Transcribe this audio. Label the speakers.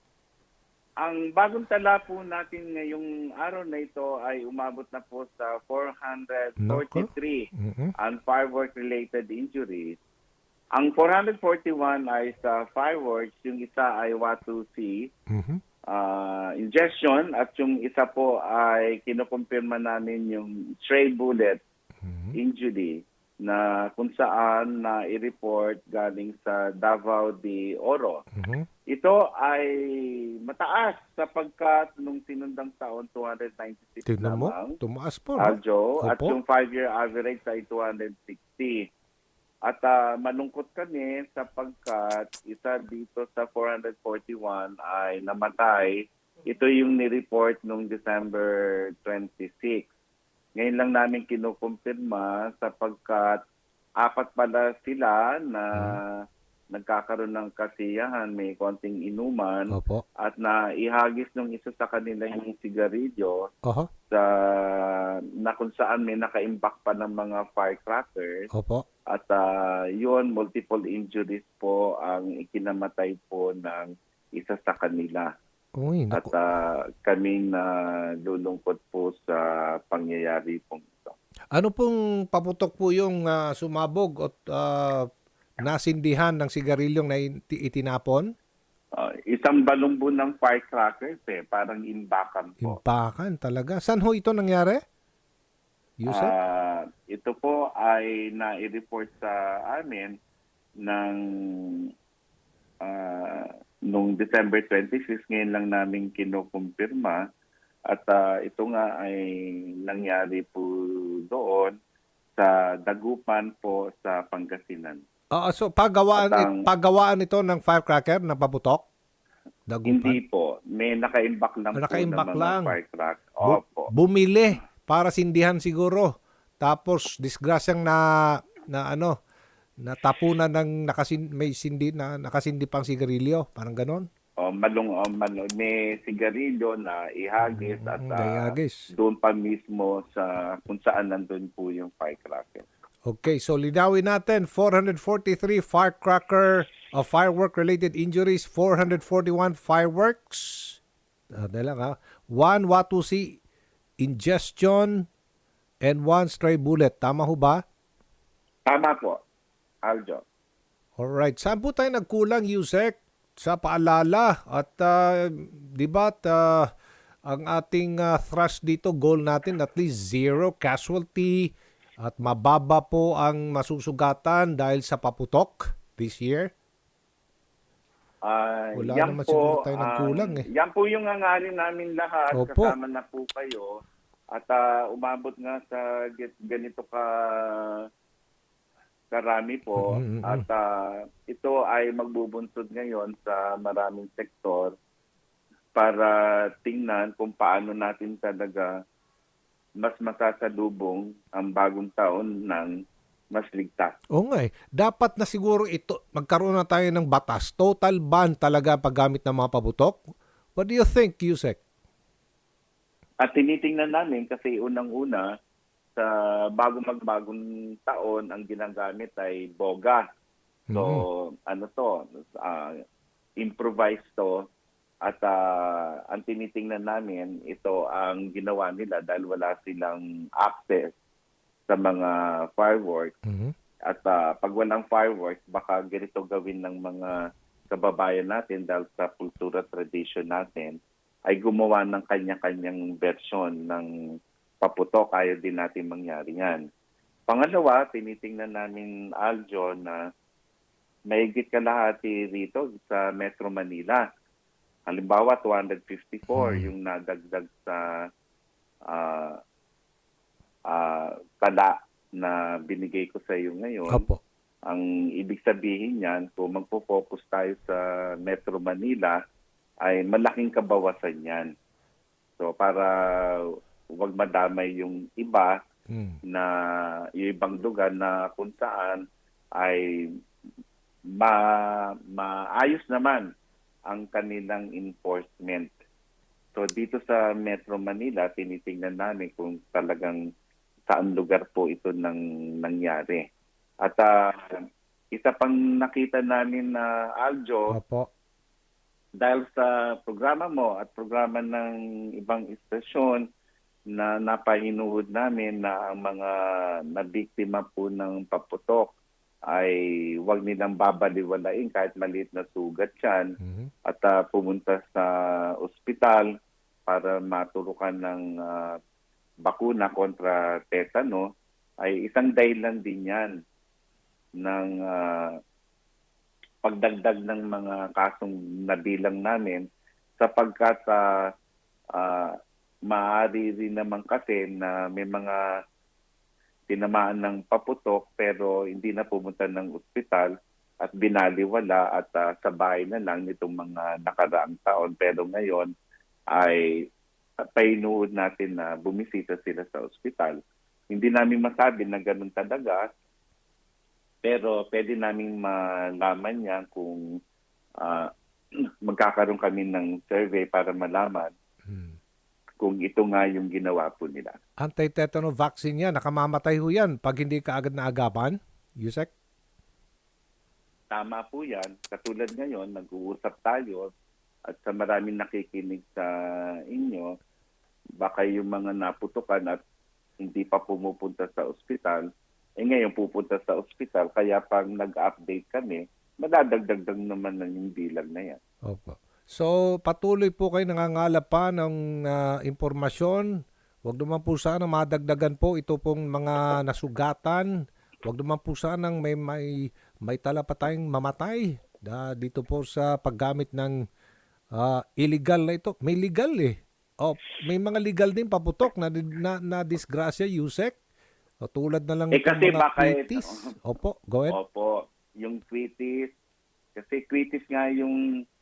Speaker 1: Ang bagong tala po natin ngayong araw na ito ay umabot na po sa 443
Speaker 2: Mhm.
Speaker 1: ang firework-related injuries. Ang 441 ay sa fireworks, yung isa ay Watusi
Speaker 2: Mhm.
Speaker 1: uh, ingestion at yung isa po ay kinukumpirma namin yung stray bullet
Speaker 2: Mhm.
Speaker 1: injury na kung saan na i-report galing sa Davao de Oro.
Speaker 2: Mhm.
Speaker 1: Ito ay mataas sapagkat nung sinundang taon 296
Speaker 2: Tignan mo,
Speaker 1: lamang.
Speaker 2: tumaas po.
Speaker 1: Aljo, at yung 5-year average ay 260. At ah, malungkot kami sapagkat isa dito sa 441 ay namatay. Ito yung ni-report nung December 26. Ngayon lang namin kinukumpirma sapagkat apat pala sila na nagkakaroon ng kasiyahan, may konting inuman
Speaker 2: Opo.
Speaker 1: at na ihagis nung isa sa kanila yung sigarilyo
Speaker 2: Oho.
Speaker 1: sa na kung saan may naka-impact pa ng mga firecrackers
Speaker 2: Opo.
Speaker 1: at ah, yun multiple injuries po ang ikinamatay po ng isa sa kanila
Speaker 2: Uy,
Speaker 1: at
Speaker 2: naku.
Speaker 1: ah, kaming na lulungkot po sa pangyayari pong ito.
Speaker 2: Ano pong paputok po yung ah, sumabog at ah, nasindihan ng sigarilyong na iti- itinapon?
Speaker 1: Ah, isang balong po ng firecrackers eh, parang imbakan po.
Speaker 2: Impakan talaga. Saan ho ito nangyari? Yusef?
Speaker 1: Ah, ito po ay na-report sa amin ng ah, nung December 26, ngayon lang namin kinukumpirma. At ah, ito nga ay nangyari po doon sa Dagupan po sa Pangasinan.
Speaker 2: Oo, so pagawaan,
Speaker 1: At ang-
Speaker 2: pagawaan ito ng firecracker na paputok? Dagupan?
Speaker 1: Hindi po. May naka-imbak lang
Speaker 2: Ah, naka-imbak
Speaker 1: po
Speaker 2: lang.
Speaker 1: firecrack.
Speaker 2: Bu-
Speaker 1: Opo.
Speaker 2: bumili para sindihan siguro. Tapos disgrasyang na na ano, natapunan ng nakasin, may sindi na nakasindi pang sigarilyo, parang ganon.
Speaker 1: O, malung, o, malung, may sigarilyo na ihagis at
Speaker 2: Mm, dayagis.
Speaker 1: doon pa mismo sa kung saan nandun po yung firecracker.
Speaker 2: Okay, so linawin natin 443 firecracker of firework related injuries, 441 fireworks. Uh, lang ha. One Watusi ingestion and one stray bullet. Tama ho ba?
Speaker 1: Tama po, Aljo.
Speaker 2: Alright. Saan po tayo nagkulang, Yusek? Sa paalala. At ah, di ba ah, ang ating ah, thrust dito, goal natin at least zero casualty at mababa po ang masusugatan dahil sa paputok this year.
Speaker 1: Ah,
Speaker 2: Wala
Speaker 1: yan
Speaker 2: naman
Speaker 1: po,
Speaker 2: siguro tayo
Speaker 1: ang-
Speaker 2: nagkulang eh.
Speaker 1: Yan po yung hangarin namin lahat.
Speaker 2: Opo.
Speaker 1: Kasama na po kayo. At ah, umabot nga sa get- ganito ka karami po.
Speaker 2: Mhm, mhm.
Speaker 1: At ah, ito ay magbubunsod ngayon sa maraming sektor para tingnan kung paano natin talaga mas masasalubong ang bagong taon ng mas ligtas.
Speaker 2: Oo nga eh. Dapat na siguro ito, magkaroon na tayo ng batas. Total ban talaga paggamit ng mga paputok. What do you think, Yusek?
Speaker 1: At tinitingnan namin kasi unang-una sa bago magbagong taon ang ginagamit ay boga. So ano to, ah, improvised to at ah, ang tinitingnan namin ito ang ginawa nila dahil wala silang access sa mga fireworks
Speaker 2: Mhm.
Speaker 1: at ah, pag walang fireworks, baka ganito gawin ng mga kababayan natin dahil sa kultura tradition natin ay gumawa ng kanya-kanyang version ng paputok. Ayaw din natin mangyari yan. Pangalawa, tinitingnan namin, Aljo, na mahigit kalahati rito sa Metro Manila. Halimbawa, 254
Speaker 2: Hmm.
Speaker 1: yung nadagdag sa ah ah, tala na binigay ko sa iyo ngayon.
Speaker 2: Opo.
Speaker 1: Ang ibig sabihin niyan, kung magpo-focus tayo sa Metro Manila, ay malaking kabawasan yan. So para wag madamay yung iba
Speaker 2: Mm.
Speaker 1: na yung ibang lugar na kung saan ay ma maayos naman ang kanilang enforcement. So dito sa Metro Manila, tinitingnan namin kung talagang saan lugar po ito nang nangyari. At ah, isa pang nakita namin na Aljo,
Speaker 2: Opo.
Speaker 1: dahil sa programa mo at programa ng ibang istasyon na napahinuhod namin na ang mga nabiktima po ng paputok ay huwag nilang babaliwalain kahit maliit na sugat yan
Speaker 2: Mhm.
Speaker 1: at ah, pumunta sa ospital para maturukan ng ah, bakuna kontra tetano ay isang dahilan din yan ng ah, pagdagdag ng mga kasong nabilang namin sapagkat uh, maaari rin naman kasi na may mga tinamaan ng paputok pero hindi na pumunta ng ospital at binaliwala at ah, sa bahay na lang nitong mga nakaraang taon. Pero ngayon ay painuod natin na bumisita sila sa ospital. Hindi namin masabi na ganun talaga, pero pwede namin malaman yan kung ah, magkakaroon kami ng survey para malaman. Kung ito nga yung ginawa po nila.
Speaker 2: Anti-tetano vaccine yan. Nakamamatay ho yan pag hindi ka agad naagapan. Yusek?
Speaker 1: Tama po yan. Katulad ngayon, nag-uusap tayo at sa maraming nakikinig sa inyo, baka yung mga naputukan at hindi pa pumupunta sa ospital, eh ngayon pupunta sa ospital. Kaya pag nag-update kami, madadagdag naman na yung bilang na yan.
Speaker 2: Opo. So, patuloy po kayo nangangalap pa ng ah, impormasyon. Huwag naman po sana madagdagan po ito pong mga nasugatan. Huwag naman po sana may, may, may tala pa tayong mamatay da, dito po sa paggamit ng ah, illegal na ito. May legal eh. Oh, may mga legal din paputok na, na, na disgrasya, Yusek. O, tulad na lang
Speaker 1: Eh, kasi
Speaker 2: mga
Speaker 1: baka
Speaker 2: quitis. Opo, go ahead.
Speaker 1: Opo, yung quitis, kasi quitis nga yung